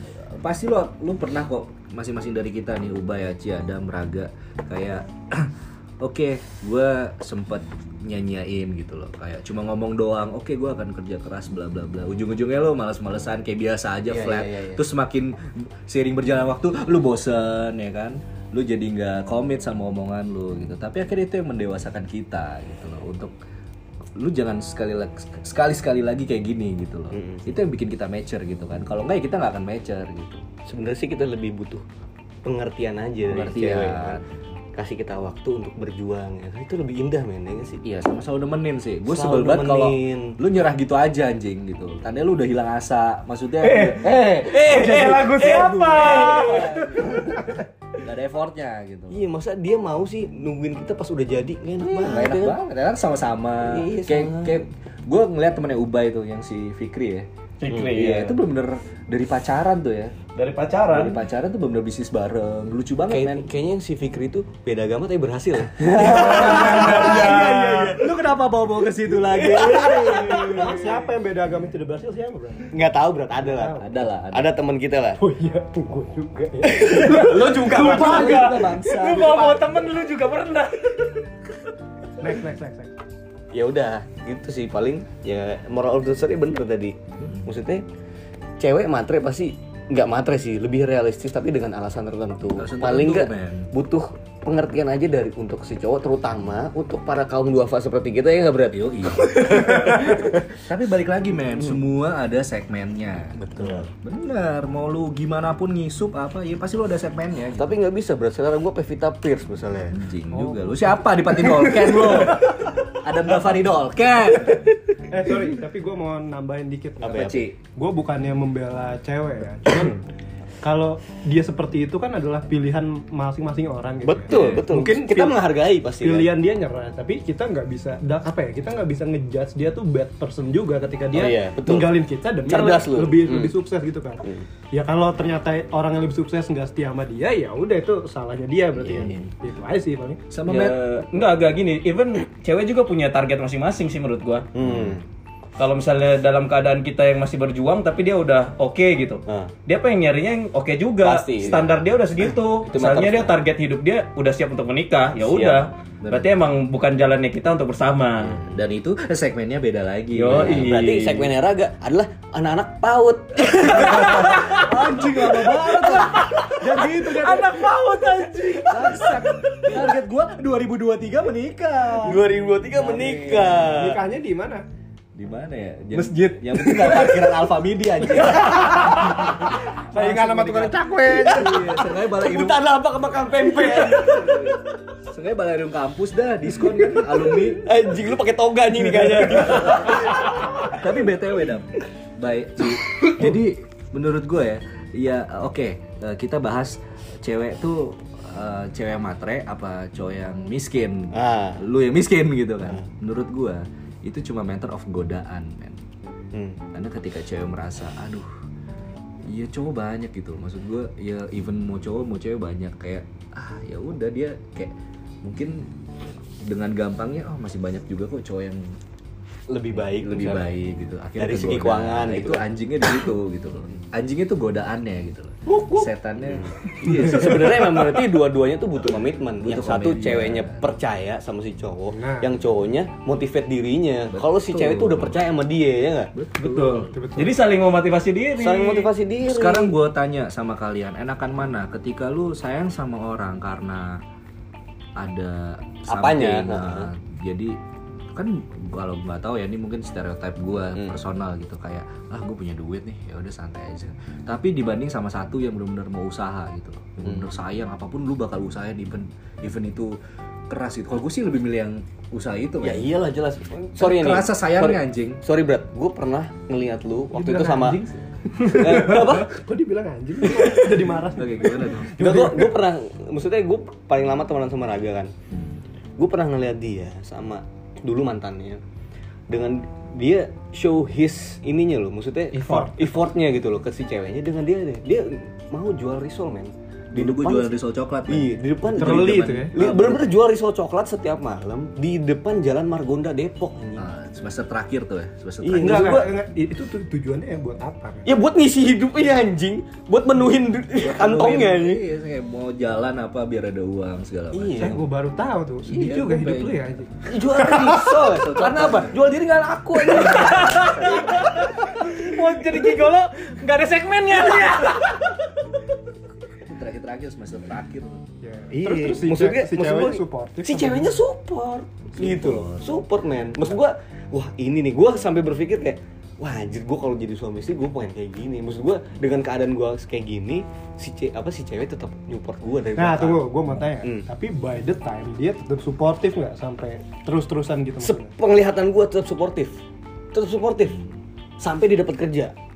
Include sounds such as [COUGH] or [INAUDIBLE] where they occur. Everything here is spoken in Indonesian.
pasti lo lo pernah kok masing-masing dari kita nih Ubay, Aci, Adam, Raga kayak [CLEARS THROAT] oke gua gue sempet nyanyiin gitu loh kayak cuma ngomong doang oke gua akan kerja keras bla bla bla ujung-ujungnya lo malas-malesan kayak biasa aja flat terus makin sering berjalan waktu lu bosen ya kan lu jadi nggak komit sama omongan lu gitu tapi akhirnya itu yang mendewasakan kita gitu loh untuk lu jangan sekali sekali sekali lagi kayak gini gitu loh itu yang bikin kita mature gitu kan kalau enggak ya kita nggak akan mature gitu Sebenarnya sih kita lebih butuh pengertian aja dari Pengertian. cewek. ya kan? Kasih kita waktu untuk berjuang ya kan? itu lebih indah men ya nggak sih. iya sama selalu nemenin sih gue sebel Selalu banget kalau nemenin. lu nyerah gitu aja anjing gitu tandanya lu udah hilang asa maksudnya eh eh lagu siapa nggak ada effortnya gitu Iya masa dia mau sih nungguin kita pas udah jadi nggak enak banget. Gak Iya, enak ya kan? banget, enak sama-sama Iya, Kayak, sama. kayak gue ngeliat temennya Ubay tuh yang si Fikri ya Fikri Iya, ya. itu bener-bener dari pacaran tuh ya. dari pacaran Dari pacaran tuh bener-bener bisnis bareng. Lucu banget, Kayak, men. kayaknya yang si Fikri itu beda agama tapi berhasil. ya. Lu kenapa bawa-bawa ke situ lagi? siapa yang beda agama tidak berhasil siapa bro? [LAUGHS] Nggak tahu berat ada lah. ada lah, ada. Ada teman kita lah. Oh iya, gue juga ya. lu juga Lupa bangsa. juga, bangsa. lu bawa bawa temen lu juga merendah next, next, next, next. Ya udah, gitu sih paling ya moral of the story bener tadi. Maksudnya cewek matre pasti nggak matre sih, lebih realistis tapi dengan alasan tertentu. Alasan paling tertentu, nggak men. butuh pengertian aja dari untuk si cowok terutama untuk para kaum duafa seperti kita ya nggak berat yuk. Yoi. Tapi balik lagi, men. Semua ada segmennya. Betul. Bener, mau lu gimana pun ngisup apa, ya pasti lu ada segmennya. gitu. Tapi nggak bisa berat sekarang gua Pevita Pierce misalnya. Anjing juga lu. Siapa di Patin Dolken lu? Adam Gavari Dolken. Eh sorry, tapi gue mau nambahin dikit. nggak? Apa ya? Ci? gue bukannya membela cewek ya cuman kalau dia seperti itu kan adalah pilihan masing-masing orang gitu ya. Betul, betul. Mungkin kita pil- menghargai pasti. kan? pilihan dia nyerah tapi kita nggak bisa da- apa ya kita nggak bisa ngejudge dia tuh bad person juga ketika dia Oh iya, betul. ninggalin kita demi Cerdas le- lu. Hmm. lebih lebih sukses gitu kan ya kalau ternyata orang yang lebih sukses nggak setia sama dia ya udah itu salahnya dia berarti Iya, kan. itu aja sih paling Sama Ya, men. enggak agak gini even cewek juga punya target masing-masing sih menurut gua Hmm. kalau misalnya dalam keadaan kita yang masih berjuang tapi dia udah oke gitu Ah. dia pengen nyarinya yang oke juga Pasti, iya. Eh, standar dia udah segitu Itu matters. misalnya dia target hidup dia udah siap untuk menikah ya udah berarti emang bukan jalannya kita untuk bersama Dan itu segmennya beda lagi. Yoi. Nah, berarti segmen era agak adalah anak-anak [LAUGHS] PAUD. Anjing lama banget lah. Dan gitu kan. Anak maut anjing. Bangsat. Target gua 2023 menikah. 2023 menikah. nikahnya di mana Iya. Di mana ya? Masjid. Yang penting gak parkiran Alfa Midi anjing. saingan Nah, sama tukang cakwe Iya, Sengaja balai hidung. Rebutan lapak sama Kang Pempe. Sengaja balai hidung kampus dah, diskon kan alumni. [LAUGHS] Anjing lu pakai toga anjing nikahnya. Tapi BTW dam. Baik. Ci. Jadi menurut gue ya, ya oke eh, kita bahas cewek tuh eh, cewek yang matre apa cowok yang miskin. Ah. Lu yang miskin gitu kan. Menurut gue itu cuma matter of godaan, men. Hmm. Karena ketika cewek merasa aduh Iya cowok banyak gitu maksud gue ya even mau cowok mau cewek banyak kayak ah ya udah dia kayak mungkin dengan gampangnya oh masih banyak juga kok cowok yang Lebih baik, lebih baik gitu akhirnya Dari segi tergoda. keuangan Nah, gitu itu kan. anjingnya di situ gitu loh anjingnya tuh godaannya gitu loh setannya iya Se- Sebenarnya memang berarti dua-duanya tuh butuh komitmen. yang satu komitmen. ceweknya percaya sama si cowok, Nah. yang cowoknya motivate dirinya. Kalau si cewek tuh udah percaya sama dia ya nggak? betul. jadi saling memotivasi diri Saling motivasi diri. sekarang gue tanya sama kalian enakan mana ketika lu sayang sama orang karena ada Apanya? something, nah, jadi kan kalau nggak tahu ya ini mungkin stereotip gue Hmm. personal gitu kayak ah gue punya duit nih ya udah santai aja tapi dibanding sama satu yang benar-benar mau usaha gitu loh Hmm. yang benar sayang apapun lu bakal usahain event event itu keras gitu kalau gue sih lebih milih yang usaha itu Ya men. iyalah jelas. Sorry nih. Kerasa sayangnya, Sorry- anjing. Sorry Brad, gue pernah ngeliat lu waktu itu kan bilang sama anjing sih. [LAUGHS] Eh, apa? kok dibilang [LAUGHS] anjing jadi marah oke gimana dong Enggak, gue gue pernah, maksudnya gue paling lama temenan sama Raga kan. Gue pernah ngeliat dia sama dulu mantannya dengan dia show his ininya loh, maksudnya Effort. effortnya gitu loh ke si ceweknya dengan dia deh. Dia mau jual risol men. Di dulu gue depan- jual risol coklat men. Iya, di depan Terleli di itu ya? depan- Li- Bener-bener jual risol coklat setiap malam di depan Jalan Margonda Depok anjing. Ah, semester terakhir tuh ya semester Iya, terakhir Enggak, Maksud enggak, gua- enggak. I- itu tu- tujuannya ya buat apa? Kan? Ya buat ngisi hidupnya anjing, buat menuhin du- kantongnya anjing. Iya, kayak mau jalan apa biar ada uang segala macam. Iya. Saya gue baru tahu tuh, sedih Iya, juga gua hidup baik. lu ya anjing. jual risol karena apa jual diri nggak laku aja mau [LAUGHS] jadi gigolo nggak ada segmennya Terakhir-terakhir semester terakhir. Ya. Iya, Terus, terus si, maksud ce- gue- si maksud ceweknya gue- supportive. Si apa ceweknya support. Gitu loh. Support, men. Maksud gua, wah ini nih gua sampai berpikir kayak Wah anjir gua kalau jadi suami istri gua pengen kayak gini. Maksud gua dengan keadaan gua kayak gini, si ce apa si cewek tetap nyupport gua dari belakang. Nah, tunggu, gue mau tanya. Hmm. Tapi by the time dia tetap suportif nggak sampai terus-terusan gitu Se- maksudnya? penglihatan gua tetap suportif. Tetap suportif. Sampai dia dapat kerja.